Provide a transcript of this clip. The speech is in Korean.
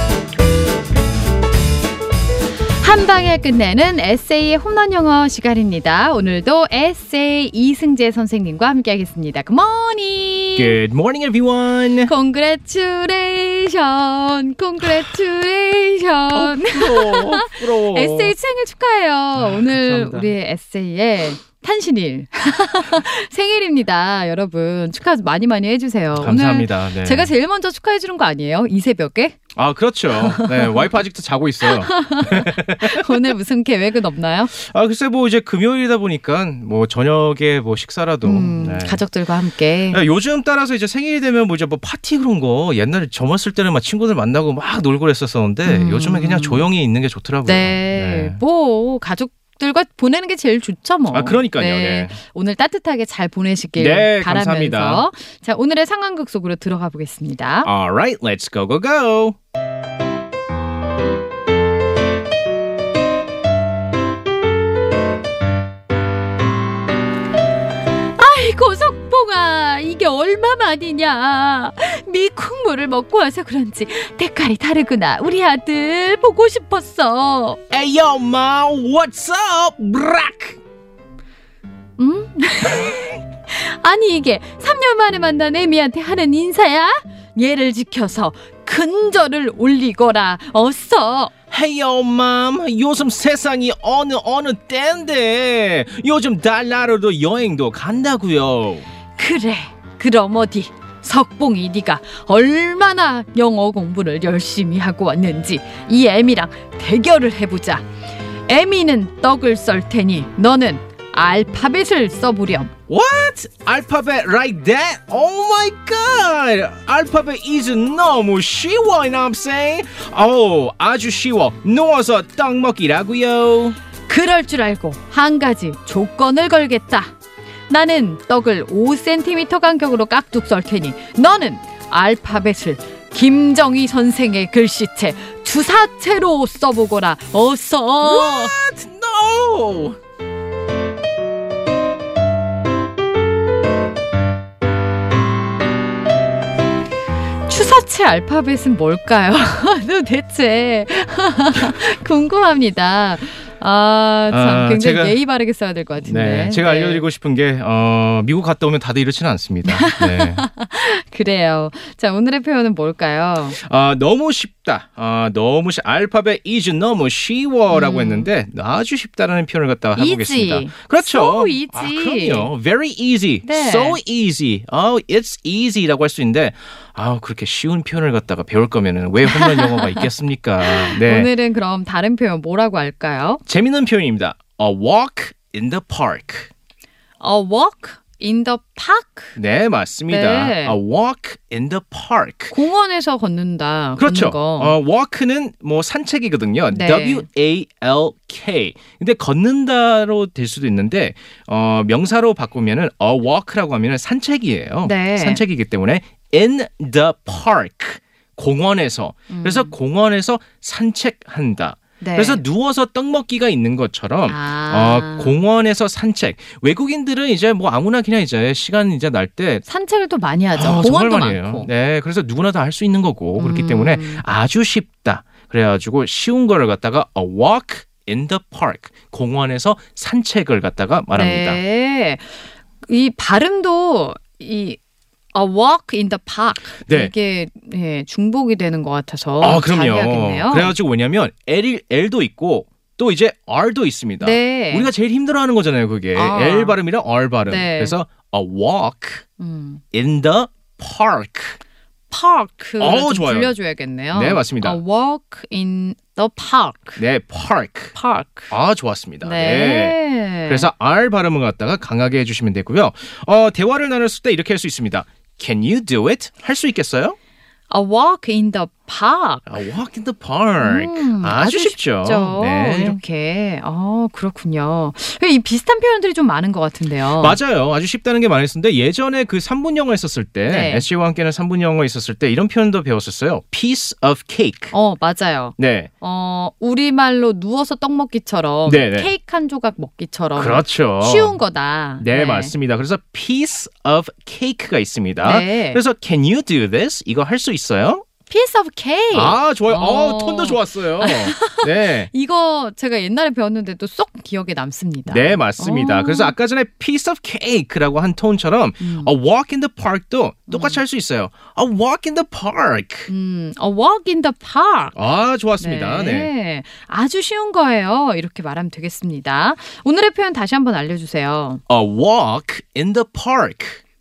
한 방에 끝내는 에세이의 홈런 영어 시간입니다. 오늘도 에세이 이승재 선생님과 함께하겠습니다. Good morning. Good morning, everyone. Congratulation, congratulation. 부러워, 부러워. 에세이 생일 축하해요. 어. 오늘 아, 감사합니다. 우리의 에세이의 탄신일 생일입니다, 여러분 축하 많이 많이 해주세요. 감사합니다. 네. 오늘 제가 제일 먼저 축하해 주는 거 아니에요? 이 새벽에 아 그렇죠. 네, 와이프 아직도 자고 있어요. 오늘 무슨 계획은 없나요? 아 글쎄 뭐 이제 금요일이다 보니까 뭐 저녁에 뭐 식사라도. 음, 네. 가족들과 함께 네, 요즘 따라서 이제 생일이 되면 뭐 이제 뭐 파티 그런 거 옛날에 젊었을 때는 막 친구들 만나고 막 놀고 그랬었었는데 음. 요즘에 그냥 조용히 있는 게 좋더라고요. 네. 네. 뭐 가족들과 보내는 게 제일 좋죠, 뭐. 아 그러니까요. 네. 네. 오늘 따뜻하게 잘 보내시길 네, 바라면서 감사합니다. 아. 자, 오늘의 상황극 속으로 들어가 보겠습니다. Alright, let's go go go. 이 고석봉아, 이게 얼마만이냐. 미국물을 먹고 와서 그런지 색깔이 다르구나. 우리 아들 보고 싶었어. Hey yo, ma, what's up, Brack? 음? 아니 이게 3년 만에 만난 애미한테 하는 인사야? 얘를 지켜서 근절을 올리거라. 어서. Hey yo, mom. 요즘 세상이 어느 어느 때인데 요즘 달나라도 여행도 간다고요. 그래 그럼 어디 석봉이 네가 얼마나 영어 공부를 열심히 하고 왔는지 이 애미랑 대결을 해보자 애미는 떡을 썰 테니 너는 알파벳을 써보렴 What? Alphabet like that? Oh my god! Alphabet is 너무 쉬워, you know what I'm saying? Oh, 아주 쉬워. 누워서 떡 먹기라고요. 그럴 줄 알고 한 가지 조건을 걸겠다 나는 떡을 5cm 간격으로 깍둑 썰 테니 너는 알파벳을 김정희 선생의 글씨체 주사체로 써보거라 어서 What? No! 추사체 알파벳은 뭘까요? 네, 도대체 궁금합니다. 아, 참 아, 굉장히 제가- 예의 바르게 써야 될 것 같은데. 네, 제가 네, 알려드리고 싶은 게 어, 미국 갔다 오면 다들 이렇지는 않습니다. 네. 그래요. 자, 오늘의 표현은 뭘까요? 아, 너무 쉽다. 아, 너무 쉬, 알파벳 is 너무 쉬워라고 했는데 아주 쉽다라는 표현을 갖다가 음. Easy. 해보겠습니다. 그렇죠. So easy. 아, 그럼요. Very easy. 네. So easy. Oh, it's easy라고 할 수 있는데 아, 그렇게 쉬운 표현을 갖다가 배울 거면은 왜 홈런 영어가 있겠습니까? 네. 오늘은 그럼 다른 표현 뭐라고 할까요? 재밌는 표현입니다. A walk in the park. A walk in the park. 네, 맞습니다. 네. A walk in the park. 공원에서 걷는다. 그렇죠. 걷는 거. 어, walk는 뭐 산책이거든요. 네. W A L K. 근데 걷는다로 될 수도 있는데 어, 명사로 바꾸면은 a walk라고 하면은 산책이에요. 네. 산책이기 때문에 in the park. 공원에서. 그래서 공원에서 산책한다. 음. 네. 그래서 누워서 떡 먹기가 있는 것처럼 아. 어, 공원에서 산책. 외국인들은 이제 뭐 아무나 그냥 이제 시간 이제 날때 산책을 또 많이 하죠. 아, 공원도 정말 많이 해요. 많고. 네, 그래서 누구나 다 할 수 있는 거고 그렇기 음. 때문에 아주 쉽다. 그래가지고 쉬운 거를 갖다가 a walk in the park 공원에서 산책을 갖다가 말합니다. 네. 이 발음도 이 A walk in the park 네. 이게 예, 중복이 되는 것 같아서 아, 그럼요. 자세하겠네요. 그래가지고 왜냐면 L L도 있고 또 이제 R도 있습니다. 네. 우리가 제일 힘들어하는 거잖아요, 그게 아. L 발음이랑 R 발음. 네. 그래서 a walk 음, in the park. park 어우, 좋아요. 불려줘야겠네요. 네, 맞습니다. A walk in the park. 네, park. park. 아, 좋았습니다. 네. 그래서 R 발음을 갖다가 강하게 해주시면 되고요. 어, 대화를 나눴을 때 이렇게 할 수 있습니다. Can you do it? 할 수 있겠어요? A walk in the park. 아, walk in the park. 음, 아주 쉽죠. 네. 이렇게. 어, 그렇군요. 이 비슷한 표현들이 좀 많은 것 같은데요. 맞아요. 아주 쉽다는 게 많았었는데 예전에 그 3분 영어 있었을 때 네. SJ와 함께는 3분 영어 있었을 때 이런 표현도 배웠었어요. piece of cake. 어, 맞아요. 네. 어, 우리말로 누워서 떡 먹기처럼 네네. 케이크 한 조각 먹기처럼 그렇죠. 어. 쉬운 거다. 네, 맞습니다. 그래서 piece of cake가 있습니다. 네. 그래서 can you do this? 이거 할 수 있어요? piece of cake. 아, 좋아요. 어, 네. 어. 톤도 좋았어요. 네. 이거 제가 옛날에 배웠는데도 쏙 기억에 남습니다. 네, 맞습니다. 어. 그래서 아까 전에 piece of cake라고 한 톤처럼 음. a walk in the park도 똑같이 할 수 있어요. a walk in the park. 음, a walk in the park. 아, 좋았습니다. 네. 아주 쉬운 거예요. 이렇게 말하면 되겠습니다. 오늘의 표현 다시 한번 알려주세요. a walk in the park.